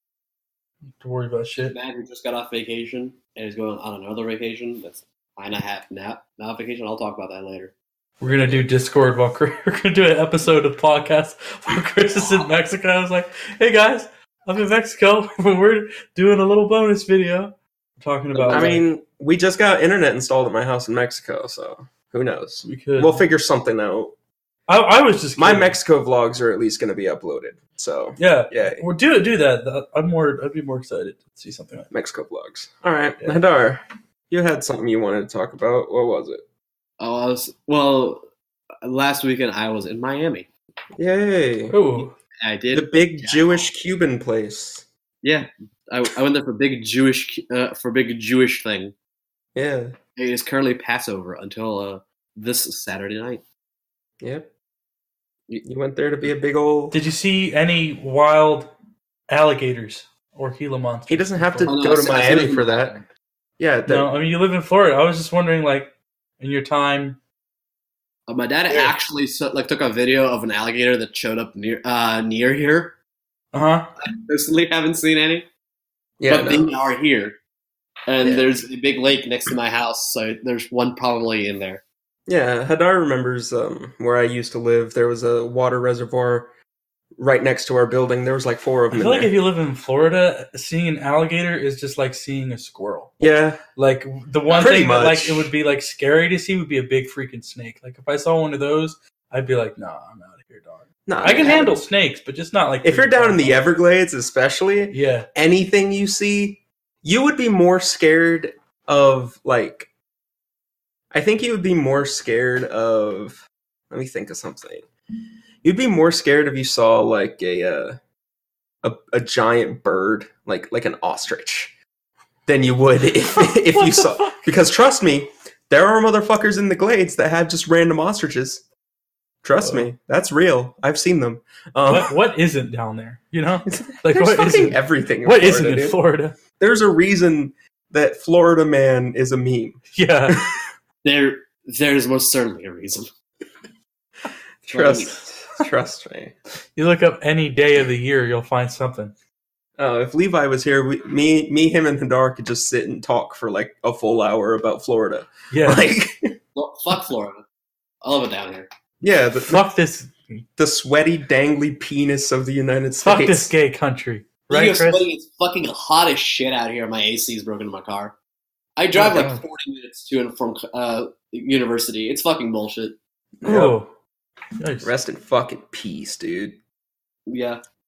don't have to worry about shit. man who just got off vacation and is going on another vacation that's fine. I have nap not vacation. I'll talk about that later. We're gonna do Discord while Chris, we're gonna do an episode of podcast while Chris is in Mexico. I was like, hey guys, I'm in Mexico, but we're doing a little bonus video talking about. I like, mean, we just got internet installed at my house in Mexico, so who knows? we could. We'll figure something out. I, I was just My kidding. Mexico vlogs are at least going to be uploaded. So Yeah, yeah, Well, do do that. That- I'm more. I'd be more excited to see something like. Mexico vlogs. All right, Yeah. Hadar, you had something you wanted to talk about. What was it? Oh, I was well. Last weekend I was in Miami. Yay! That. Ooh, I did. the big Yeah. Jewish Cuban place. Yeah, I, I went there for big Jewish uh, for big Jewish thing. Yeah. It is currently Passover until uh, this Saturday night. Yep. You, you went there to be a big old. did you see any wild alligators or Gila monsters? He doesn't have to Oh, no, go to I said- I said Miami it- for that. Yeah, the, No, I mean you live in Florida. I was just wondering, like, in your time, Uh, my dad Yeah. actually so, like took a video of an alligator that showed up near uh, near here. uh huh. Personally, haven't seen any, yeah, but no. they are here. And Yeah. there's a big lake next to my house, so there's one probably in there. yeah. Hadar remembers um, where I used to live. There was a water reservoir right next to our building. There was like four of I them. feel like in if there. you live in Florida, seeing an alligator is just like seeing a squirrel. yeah, Like the one Pretty thing that like much. it would be like scary to see would be a big freaking snake. Like if I saw one of those, I'd be like, nah, I'm out of here, dog. no, I can handle snakes, but just not like If you're freaking down in the dog. Everglades, especially, Yeah, anything you see, you would be more scared of like I think you would be more scared of let me think of something. You'd be more scared if you saw like a uh, a, a giant bird, like like an ostrich, than you would if if What you the saw fuck? because trust me, there are motherfuckers in the glades that have just random ostriches. Trust me, that's real. I've seen them. Um, what what isn't down there? You know, like there's what fucking isn't everything. in what Florida, isn't in dude Florida? there's a reason that Florida man is a meme. Yeah, There, there's most certainly a reason. Trust, trust me. you look up any day of the year, you'll find something. Oh, if Levi was here, we, me, me, him, and Hadar could just sit and talk for like a full hour about Florida. Yeah, Like, Well, fuck Florida. I love it down here. yeah, the, fuck this, the sweaty, dangly penis of the United States. fuck this gay country, Speaking right, of Chris? sweating, it's fucking hot as shit out here. My AC's broken in my car. I drive Oh, like God. 40 minutes to and from uh, university. It's fucking bullshit. Oh, nice. Rest in fucking peace, dude. Yeah.